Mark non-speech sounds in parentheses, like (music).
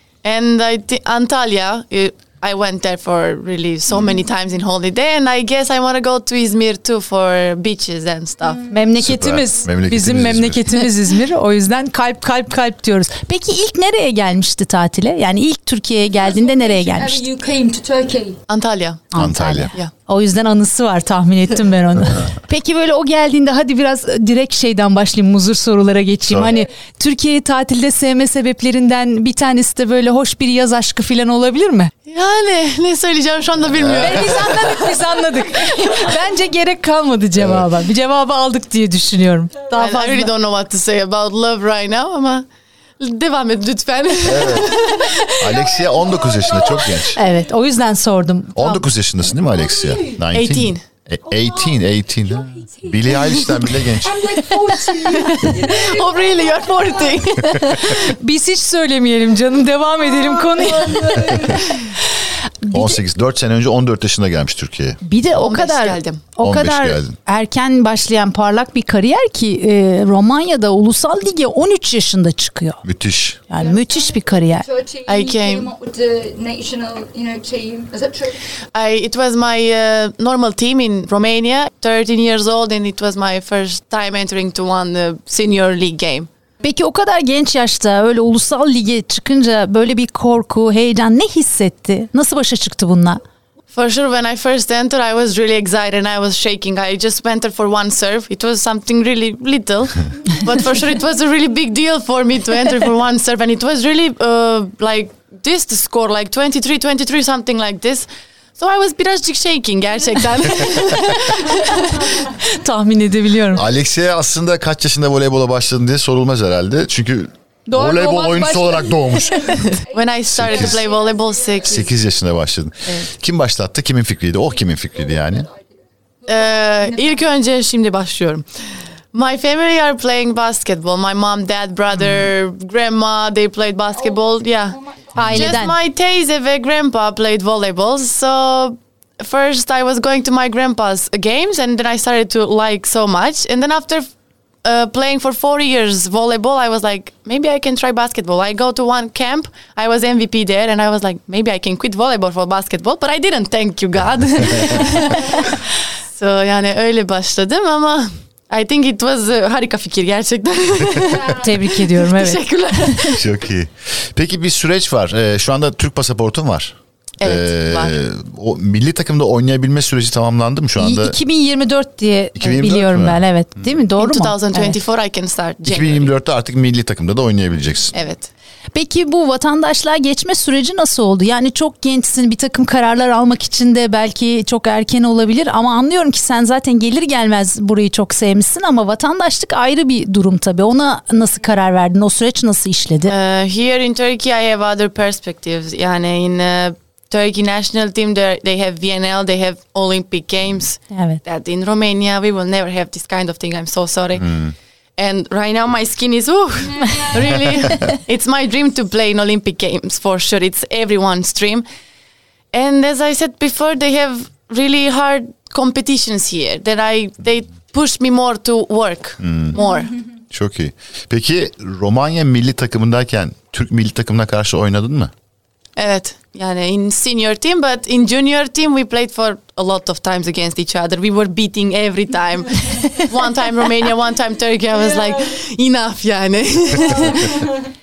And I thi- Antalya. uh, I went there for really so many times in holiday, and I guess I want to go to Izmir too for beaches and stuff. Mm. Memleketimiz, Süper. Memleketimiz bizim İzmir. memleketimiz İzmir. O yüzden kalp kalp kalp diyoruz. Peki ilk nereye gelmişti tatile? Yani ilk Türkiye'ye geldiğinde nereye Ever uh, gelmişti? you came to Turkey? Antalya. Antalya. Ya. O yüzden anısı var tahmin ettim ben (laughs) onu. Peki böyle o geldiğinde hadi biraz e, direkt şeyden başlayayım muzur sorulara geçeyim. Tabii. Hani Türkiye'yi tatilde sevme sebeplerinden bir tanesi de böyle hoş bir yaz aşkı falan olabilir mi? Yani ne söyleyeceğim şu anda bilmiyorum. Biz anladık biz anladık. (laughs) Bence gerek kalmadı cevaba. Bir cevabı aldık diye düşünüyorum. Daha I, I really fazla. don't know what to say about love right now ama devam et lütfen. (laughs) Alexia 19 yaşında çok genç. Evet o yüzden sordum. 19 yaşındasın değil mi Alexia? 19. 18. E, 18, 18. ha? Billie Eilish'ten bile (laughs) genç. I'm like (laughs) (laughs) 40. oh really you're 40. Biz hiç söylemeyelim canım devam edelim konuya. 18, 4 sene önce 14 yaşında gelmiş Türkiye'ye. (laughs) Bir de o 15 kadar geldim. o 15 kadar geldin. erken başlayan parlak bir kariyer ki e, Romanya'da ulusal lige 13 yaşında çıkıyor. Müthiş. Yani müthiş bir kariyer. Turkey I came came. up with the national, you know, team. Is that true? I, it was my uh, normal team in Romania, 13 years old and it was my first time entering to one uh, senior league game. Peki o kadar genç yaşta öyle ulusal lige çıkınca böyle bir korku, heyecan ne hissetti? Nasıl başa çıktı bununla? For sure, when I first entered, I was really excited and I was shaking. I just went there for one serve. It was something really little, but for sure, it was a really big deal for me to enter for one serve. And it was really uh, like this to score, like 23 23, something like this. So I was birazcık shaking gerçekten. Tahmin edebiliyorum. Alexia aslında kaç yaşında voleybola başladın diye sorulmaz herhalde. Çünkü Doğar voleybol doğmaz oyuncusu başladı. olarak (laughs) doğmuş. when I started to play volleyball six, 8 yaşında başladın. Kim başlattı? Kimin fikriydi? O kimin fikriydi (laughs) yani? Ee, ilk önce şimdi başlıyorum. My family are playing basketball. My mom, dad, brother, grandma, they played basketball. Yeah. Aileden. Just my teyze ve grandpa played volleyball. So first I was going to my grandpa's games, and then I started to like so much. And then after uh, playing for four years volleyball, I was like, maybe I can try basketball. I go to one camp, I was MVP there, and I was like, maybe I can quit volleyball for basketball. But I didn't. Thank you God. (laughs) so yani öyle başladım ama I think it was uh, harika fikir gerçekten. Tebrik ediyorum (laughs) evet. (laughs) Teşekkürler. Çok iyi. Peki bir süreç var. Ee, şu anda Türk pasaportun var. Evet, Ee, var. O milli takımda oynayabilme süreci tamamlandı mı şu anda? İ- 2024 diye e, 2024 biliyorum mü? Hmm. ben evet. Değil mi? Doğru mu? Evet. 2024 I can start. January. 2024'te artık milli takımda da oynayabileceksin. Evet. Peki bu vatandaşlığa geçme süreci nasıl oldu? Yani çok gençsin bir takım kararlar almak için de belki çok erken olabilir ama anlıyorum ki sen zaten gelir gelmez burayı çok sevmişsin ama vatandaşlık ayrı bir durum tabii. Ona nasıl karar verdin? O süreç nasıl işledi? Uh, here in Turkey, I have other perspectives. Yani in uh, Turkey national team, there- they have VNL, they have Olympic games. Evet. That in Romania, we will never have this kind of thing. I'm so sorry. And right now, my skin is ooh, really. it's my dream to play in Olympic games for sure. It's everyone's dream. And as I said before, they have really hard competitions here. That I they push me more to work more. Çok iyi. Peki Romanya milli takımındayken Türk milli takımına karşı oynadın mı? Evet. Yani in senior team but in junior team we played for a lot of times against each other. We were beating every time. one time Romania, one time Turkey. I was like enough yani. (laughs)